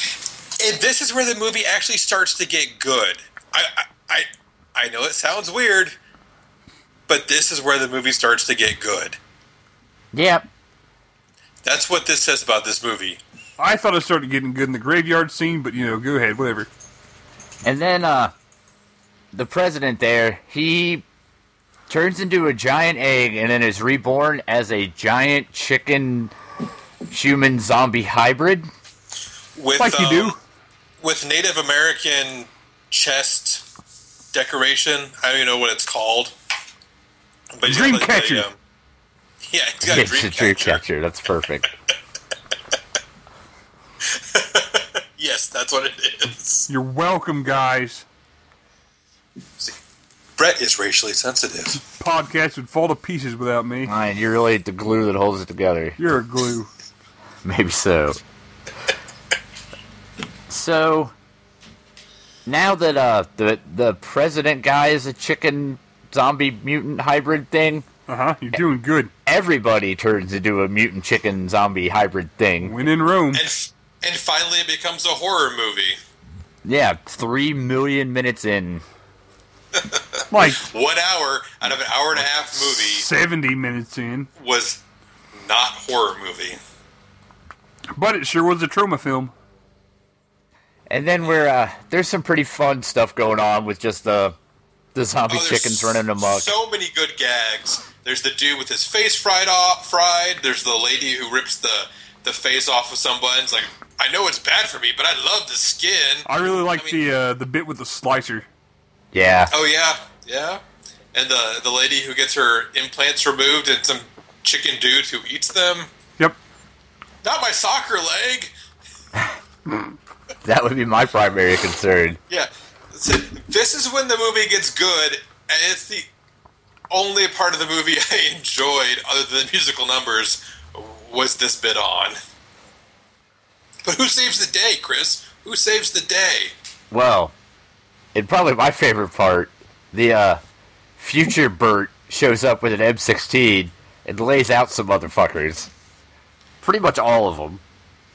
And this is where the movie actually starts to get good. I, I, I, I know it sounds weird, but this is where the movie starts to get good. Yep. That's what this says about this movie. I thought it started getting good in the graveyard scene, but you know, go ahead, whatever. And then uh the president there, he turns into a giant egg and then is reborn as a giant chicken human zombie hybrid. With Like you um, do. with Native American chest decoration. I don't even know what it's called. But he's got, Dream like, a, catcher. um, yeah, he's got a It's dream a true catcher. catcher. That's perfect. Yes, that's what it is. You're welcome, guys. See, Brett is racially sensitive. Podcast would fall to pieces without me. Ryan, you're really the glue that holds it together. You're a glue. Maybe so. So now that uh the the president guy is a chicken zombie mutant hybrid thing, Uh huh. You're doing good. everybody turns into a mutant chicken zombie hybrid thing. When in Rome, And f- and finally, it becomes a horror movie. Yeah, three million minutes in. like One hour out of an hour and a half movie seventy minutes in, was not horror movie. but it sure was a trauma film. And then we're uh there's some pretty fun stuff going on with just the the zombie Oh, there's chickens running amok. So many good gags. There's the dude with his face fried off, fried. There's the lady who rips the the face off of someone. It's like, I know it's bad for me, but I love the skin. I really like I mean- the uh, the bit with the slicer. yeah. Oh yeah, yeah. And the the lady who gets her implants removed and some chicken dude who eats them. Yep. Not my soccer leg. That would be my primary concern. Yeah. So this is when the movie gets good, and it's the only part of the movie I enjoyed, other than musical numbers, was this bit on. But who saves the day, Chris? Who saves the day? Well, and probably my favorite part, the uh, future Bert shows up with an M16 and lays out some motherfuckers. Pretty much all of them.